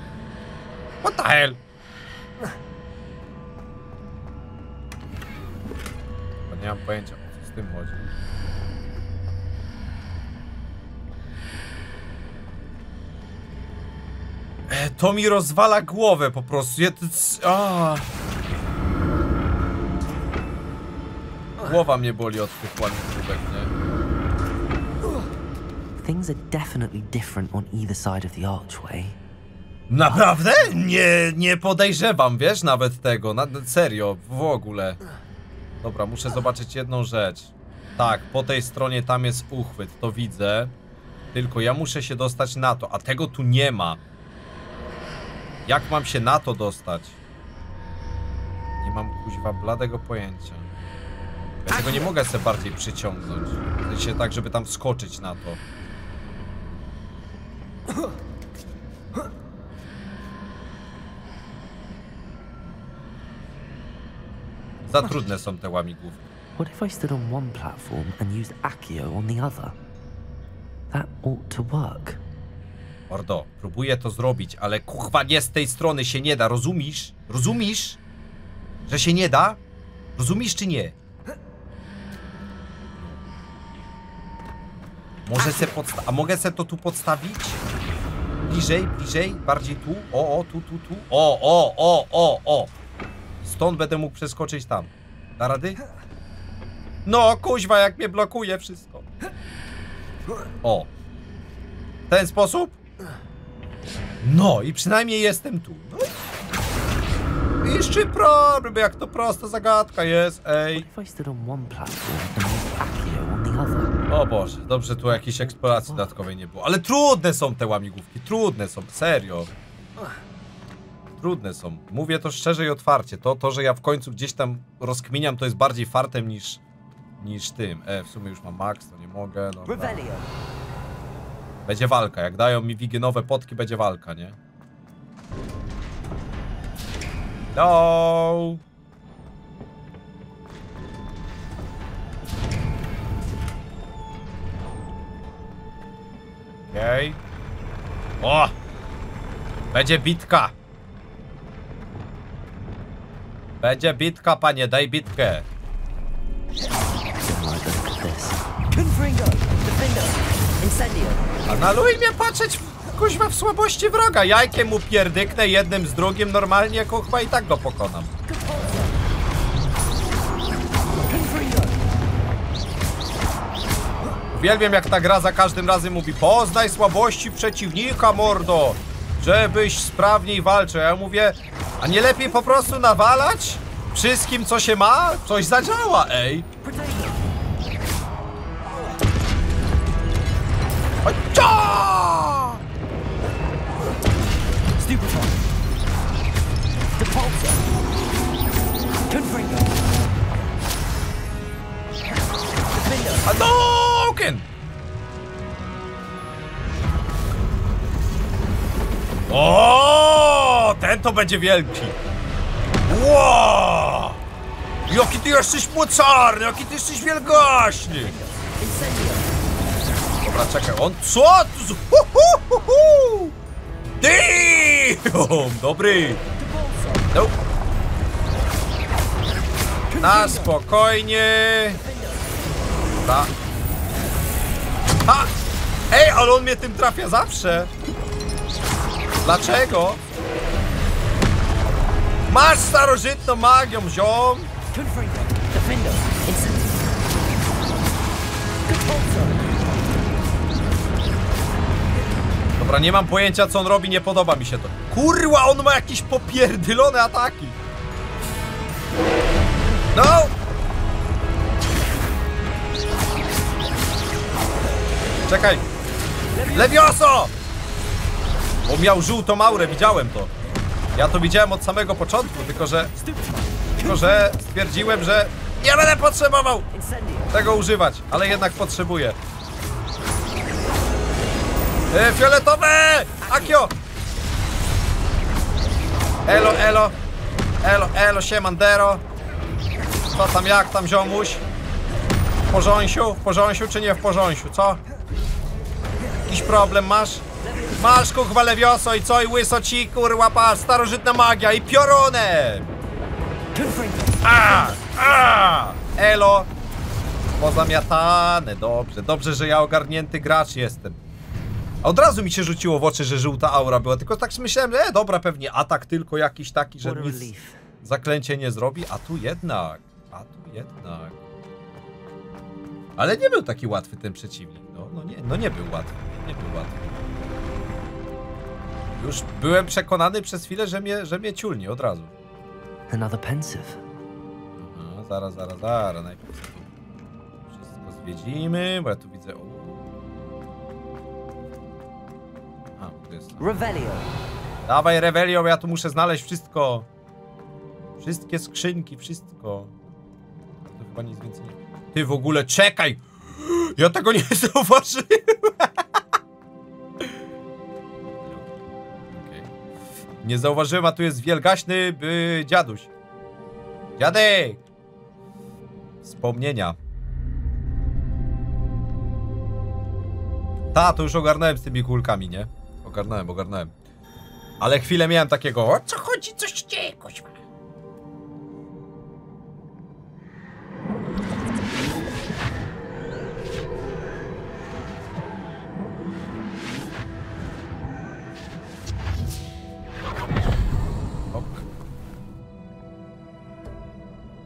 What the hell? Nie mam pojęcia, o co z tym chodzi. E, To mi rozwala głowę po prostu. Ja, to. Głowa mnie boli od tych łamigłówek, nie? Things are definitely different on either side of the archway. Naprawdę? Nie, nie podejrzewam, wiesz, nawet tego. Na, serio, w ogóle. Dobra, muszę zobaczyć jedną rzecz. Tak, po tej stronie tam jest uchwyt, to widzę. Tylko ja muszę się dostać na to, a tego tu nie ma. Jak mam się na to dostać? Nie mam kuźwa bladego pojęcia. Ja tego nie mogę sobie bardziej przyciągnąć. W sensie tak, żeby tam skoczyć na to. Za trudne są te łamigłówki. What if I stood on one platform and used Accio on the other? That ought to work. Mordo, próbuję to zrobić, ale kuchwa nie z tej strony się nie da, rozumisz? Rozumisz? Że się nie da? Rozumisz czy nie? Może se podsta- A mogę se to tu podstawić? Bliżej, bliżej, bardziej tu. O, o, tu, tu, tu. O, o, o, o, o. Stąd będę mógł przeskoczyć tam. Da rady? No, kuźwa, jak mnie blokuje wszystko. O. W ten sposób? No, i przynajmniej jestem tu. No. i- Jeszcze problem, jak to prosta zagadka jest, ej. O Boże, dobrze tu jakiejś eksploracji dodatkowej nie było. Ale trudne są te łamigłówki, trudne są, serio. Trudne są. Mówię to szczerze i otwarcie. To, to że ja w końcu gdzieś tam rozkminiam, to jest bardziej fartem niż, niż tym. E, w sumie już mam max, to nie mogę. Dobra. Będzie walka. Jak dają mi wigenowe potki, będzie walka, nie? No. Okej. O! Będzie bitka. Będzie bitka, panie, daj bitkę. Don't like the look of this. Confringo. Defender. Incendio. A naluj mnie patrzeć kuźwa w słabości wroga. Jajkiem mu pierdyknę jednym z drugim normalnie, kuchwa i tak go pokonam. Uwielbiam jak ta gra za każdym razem mówi Poznaj słabości przeciwnika, mordo! Żebyś sprawniej walczył. Ja mówię, a nie lepiej po prostu nawalać? Wszystkim co się ma? Coś zadziała, ej! Cia! Stupefy. Depulsor. O, ten to będzie wielki. Wow! Jaki ty jesteś mocarny, jaki ty jesteś wielgaśny. Dobra, czekaj, on co? Hu, hu, hu. Damn! Dobry. No. Na spokojnie. Dobra. Ha! Ej, ale on mnie tym trafia zawsze. Dlaczego? Masz starożytną magią, ziom! Dobra, nie mam pojęcia co on robi, nie podoba mi się to. Kurwa, on ma jakieś popierdylone ataki. No! Czekaj. Levioso! On miał żółtą aurę, widziałem to. Ja to widziałem od samego początku, tylko że... Tylko że stwierdziłem, że nie będę potrzebował tego używać, ale jednak potrzebuję. E, fioletowe! Akio! Elo, elo. Elo, elo, siemandero. Co tam, jak tam, ziomuś? W porząsiu? W porząsiu czy nie w porząsiu, co? Jakiś problem masz? Masz kuchwa lewioso i co? I łyso ci, kurwa, patrz, starożytna magia i piorunem! A! A! Elo! Pozamiatane, dobrze. Dobrze, że ja ogarnięty gracz jestem. Od razu mi się rzuciło w oczy, że żółta aura była, tylko tak myślałem, że e, dobra, pewnie atak tylko jakiś taki, że nic zaklęcie nie zrobi, a tu jednak, a tu jednak. Ale nie był taki łatwy ten przeciwnik, no, no, nie, no nie był łatwy, nie był łatwy. Już byłem przekonany przez chwilę, że mnie, że mnie ciulnie od razu. Another pensive. No, zaraz, zaraz, zaraz. Najpierw tu wszystko zwiedzimy, bo ja tu widzę. A, tu jest. Revelio. Dawaj, Revelio, ja tu muszę znaleźć wszystko. Wszystkie skrzynki, wszystko. To chyba nic więcej nie. Ty w ogóle czekaj! Ja tego nie zauważyłem! Nie zauważyłem, a tu jest wielgaśny y, dziaduś. Dziadek! Wspomnienia. Ta, to już ogarnąłem z tymi kulkami, nie? Ogarnąłem, ogarnąłem. Ale chwilę miałem takiego, o co chodzi, coś dzieje, kuźwa.